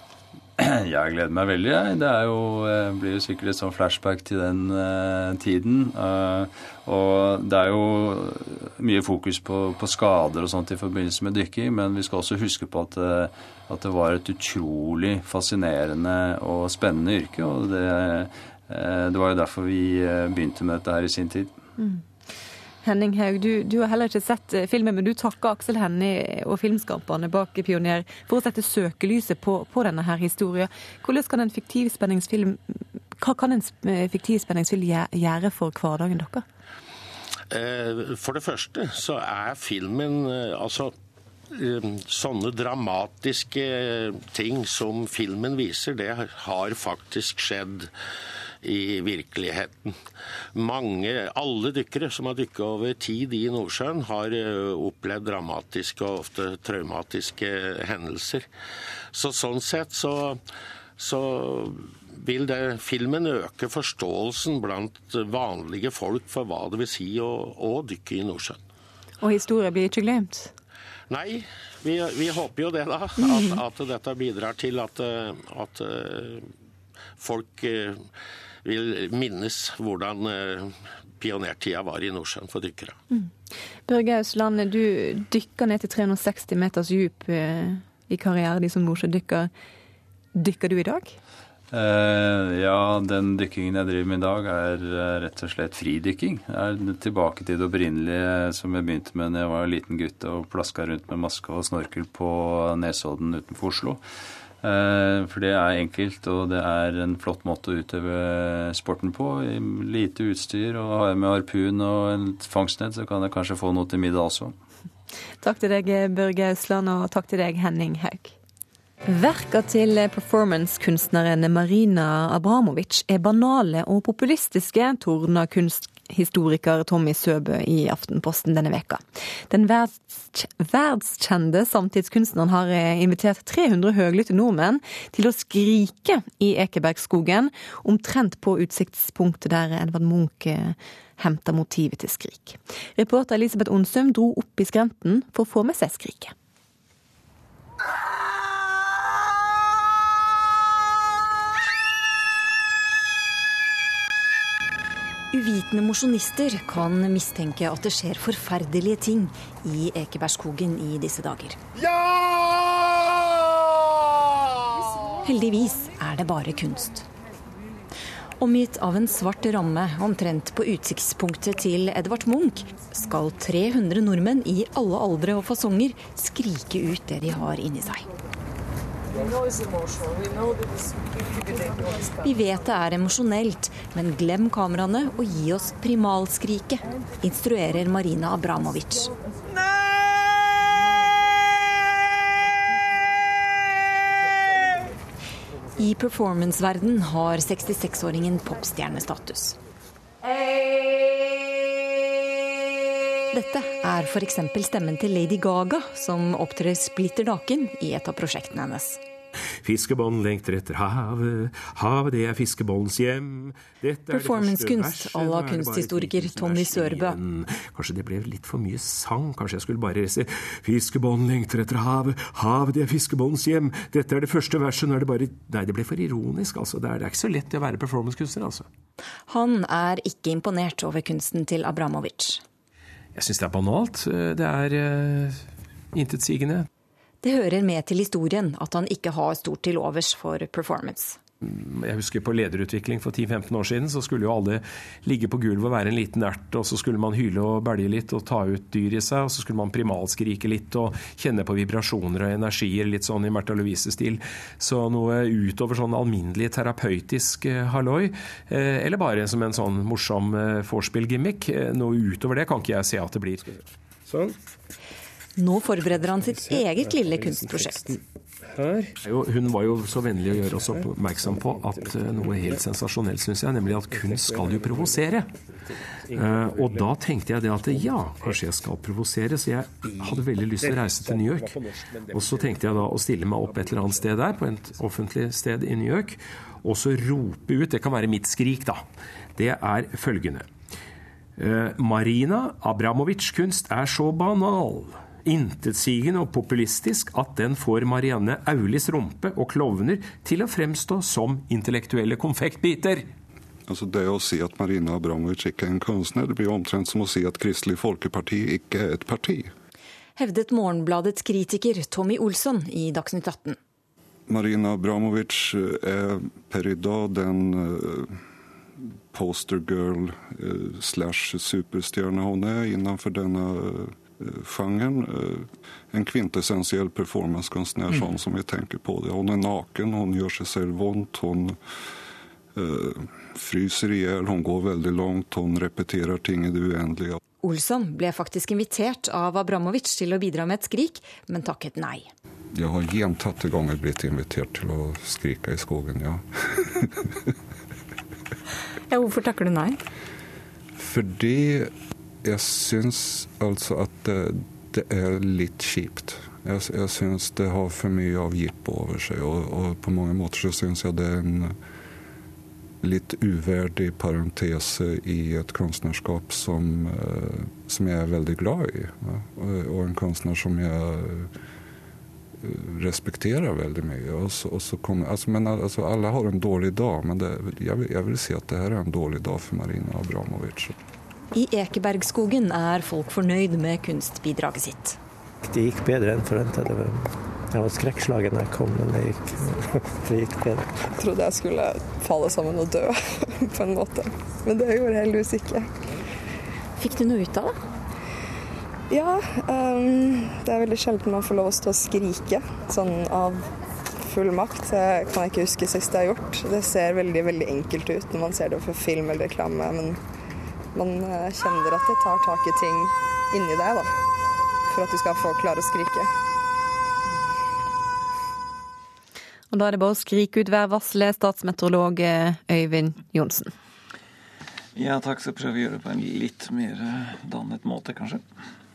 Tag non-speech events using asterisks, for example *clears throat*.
*clears throat* Jeg gleder meg veldig. Jeg. Det jo, eh, blir jo sikkert et sånn flashback til den uh, tiden. Uh, og det er jo mye fokus på, på, skader og sånt i forbindelse med dykking, men vi skal også huske på at, at det var et utrolig fascinerende og spennende yrke. og det Eh, det var jo derfor vi eh, begynte med dette her i sin tid. Mm. Henning Haug, du, du, har heller ikke sett eh, filmen, men du takker Aksel Hennie og filmskaperne bak Pioner for å sette søkelyset på, på denne her historien. Hvordan kan en fiktiv spenningsfilm, hva kan en fiktiv spenningsfilm gjøre for hverdagen deres? For det første så er filmen altså Sånne dramatiske ting som filmen viser, det har faktisk skjedd i virkeligheten. Mange, alle dykkere som har dykket over tid i Nordsjøen, har eh, opplevd dramatiske og ofte traumatiske hendelser. Så sånn sett så, så vil det, filmen øke forståelsen blant vanlige folk for hva det vil si å, å dykke i Nordsjøen. Og historien blir ikke glemt? Nei, vi, vi, håper jo det, da. At, at dette bidrar til at, at eh, folk eh, vil minnes hvordan eh, pionertida var i Nordsjøen for dykkere. Mm. Børge Ausland, du dykker ned til 360 meters dyp eh, i karrieren din som nordsjødykker. Dykker du i dag? Uh, ja, den dykkingen jeg driver med i dag, er uh, rett og slett fridykking. Jeg er tilbake til det opprinnelige som jeg begynte med da jeg var en liten gutt og plaska rundt med maske og snorkel på Nesodden utenfor Oslo. Eh, for det er enkelt, og det er en flott måte å utøve sporten på. Lite utstyr, og har jeg med harpun og en fangstnett, så kan jeg kanskje få noe til middag også. *laughs* Takk til deg, Børge Ausland, og takk til deg, Henning Haug. Verka til performancekunstneren Marina Abramovic er banale og populistiske, tordner kunst historiker Tommy Søbø i Aftenposten denne veka. Den verds, verdskjente samtidskunstneren har eh, invitert 300 høglytte nordmenn til å skrike i Ekebergskogen, omtrent på utsiktspunktet der Edvard Munch eh, henta motivet til Skrik. Reporter Elisabeth Onsum dro opp i skrenten for å få med seg skriket. Uvitende mosjonister kan mistenke at det skjer forferdelige ting i Ekebergskogen i disse dager. Heldigvis er det bare kunst. Omgitt av en svart ramme omtrent på utsiktspunktet til Edvard Munch, skal 300 nordmenn i alle aldre og fasonger skrike ut det de har inni seg. Vi vet det er emosjonelt, men glem kameraene og gi oss primalskriket, instruerer Marina Abramovic. I performanceverden har 66-åringen popstjernestatus. Dette er f.eks. stemmen til Lady Gaga, som opptrer splitter naken i et av prosjektene hennes. Fiskebånd lengter etter havet, havet det er fiskebåndens hjem. Er Performancekunst à la er kunsthistoriker Tommy Sørbø. Kanskje det ble litt for mye sang, kanskje jeg skulle bare se Fiskebånd lengter etter havet, havet det er fiskebåndens hjem. Dette er det første verset, nå er det bare Nei, det ble for ironisk, altså. Det er, det er ikke så lett å være performancekunstner, altså. Han er ikke imponert over kunsten til Abramovic. Jeg syns det er banalt. Det er uh, intetsigende. Det hører med til historien at han ikke har stort til overs for performance. Jeg husker på lederutvikling for 10-15 år siden, så skulle jo alle ligge på gulvet og være en liten ert, og så skulle man hyle og bælje litt og ta ut dyr i seg, og så skulle man primalskrike litt og kjenne på vibrasjoner og energier, litt sånn i Märtha Louise-stil. Så noe utover sånn alminnelig terapeutisk eh, halloi, eh, eller bare som en sånn morsom eh, vorspiel-gimmick, noe utover det kan ikke jeg se at det blir. Sånn. Nå forbereder han sitt eget lille kunstprosjekt. Her. Hun var jo så vennlig å gjøre oss oppmerksom på at eh, noe helt sensasjonelt, syns jeg, nemlig at kunst skal jo provosere. Eh, og da tenkte jeg det at ja, kanskje jeg skal provosere, så jeg hadde veldig lyst til å reise til New York. Og så tenkte jeg da å stille meg opp et eller annet sted der, på et offentlig sted i New York, og så rope ut, det kan være mitt skrik da, det er følgende. Eh, Marina Abramovic kunst er så banal intetsigende og populistisk at den får Marianne Aulis rumpe og klovner til å fremstå som intellektuelle konfektbiter. Altså det å si at Marina Abramovic ikke er en kunstner, det blir omtrent som å si at Kristelig Folkeparti ikke er et parti. Hevdet Morgenbladets kritiker Tommy Olsson i Dagsnytt 18. Marina Abramovic er per i dag den eh, postergirl eh, slash superstjerne hun er innenfor denne eh, genren. Eh, En kvintessensiell performancekunstner, Mm. sånn som vi tenker på det. Hun er naken, hun gjør seg selv vondt, hun eh, fryser i hjel, hun går veldig langt, hun repeterer ting i det uendelige. Olsson ble faktisk invitert av Abramovic til å bidra med et skrik, men takket nei. Jeg har gjentatte ganger blitt invitert til å skrike i skogen, ja. Ja, hvorfor takker du nei? Fordi jeg syns altså at det, det er litt kjipt. Jeg, jeg syns det har for mye av jippo over seg, og, og på mange måter så syns jeg det er en litt uverdig parentese i et kunstnerskap som, eh, som jeg er veldig glad i. Og, en kunstner som jeg eh, respekterer veldig mye. Og så, og så kommer, altså, men, altså, alle har en dårlig dag, men det, jeg, vil, jeg vil si at det her er en dårlig dag for Marina Abramovic. I Ekebergskogen er folk fornøyd med kunstbidraget sitt. Det gikk bedre enn forventa. Jeg var skrekkslagen da jeg kom, men det gikk, *laughs* det gikk bedre. Jeg trodde jeg skulle falle sammen og dø, *laughs* på en måte. Men det gjorde jeg heldigvis ikke. Fikk du noe ut av det? Ja, Um, det er veldig sjelden man får lov å stå og skrike sånn av full makt. Det kan jeg ikke huske sist jeg har gjort. Det ser veldig, veldig enkelt ut når man ser det på film eller reklame, men man eh, kjenner at det tar tak i ting inni deg, da. For at du skal få klare å skrike. Og da er det bare å skrike ut værvarselet, statsmeteorolog eh, Øyvind Johnsen. Ja, takk. Skal prøve å gjøre det på en litt mer dannet måte, kanskje.